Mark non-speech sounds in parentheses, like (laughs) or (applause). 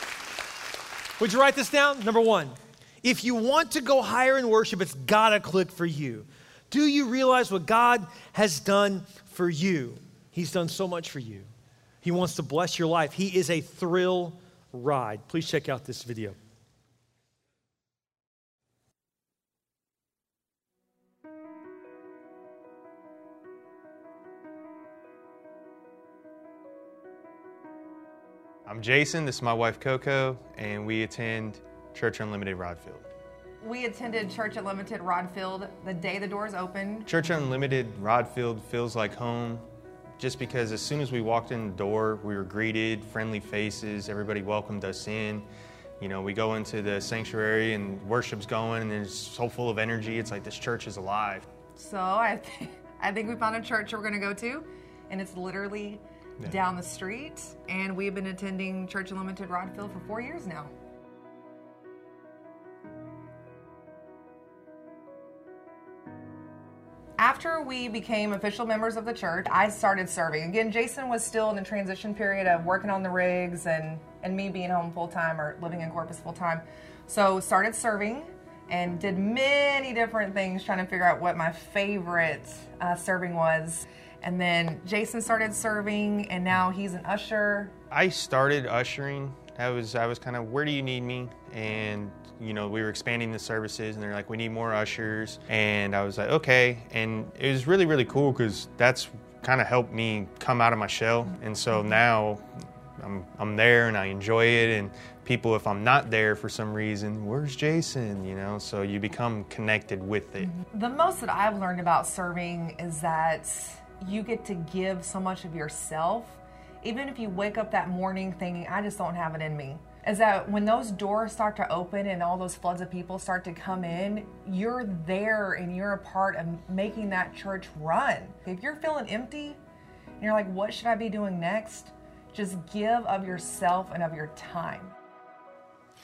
Would you write this down? Number one, if you want to go higher in worship, it's got to click for you. Do you realize what God has done for you. He's done so much for you. He wants to bless your life. He is a thrill ride. Please check out this video. I'm Jason, this is my wife Coco, and we attend Church Unlimited Rodfield. We attended Church Unlimited Rodfield the day the doors opened. Church Unlimited Rodfield feels like home just because as soon as we walked in the door, we were greeted, friendly faces, everybody welcomed us in. You know, we go into the sanctuary and worship's going and it's so full of energy. It's like this church is alive. So I, th- (laughs) I think we found a church we're going to go to, and it's literally yeah. down the street. And we've been attending Church Unlimited Rodfield for four years now. After we became official members of the church, I started serving. Again, Jason was still in the transition period of working on the rigs and, and me being home full time or living in Corpus full time. So started serving and did many different things trying to figure out what my favorite uh, serving was. And then Jason started serving, and now he's an usher. I started ushering. I was I was kind of where do you need me? And you know, we were expanding the services and they're like, we need more ushers. And I was like, okay. And it was really, really cool because that's kind of helped me come out of my shell. And so mm-hmm. now I'm, I'm there and I enjoy it. And people, if I'm not there for some reason, where's Jason? You know, so you become connected with it. Mm-hmm. The most that I've learned about serving is that you get to give so much of yourself. Even if you wake up that morning thinking, I just don't have it in me is that when those doors start to open and all those floods of people start to come in, you're there and you're a part of making that church run. If you're feeling empty and you're like, what should I be doing next? Just give of yourself and of your time.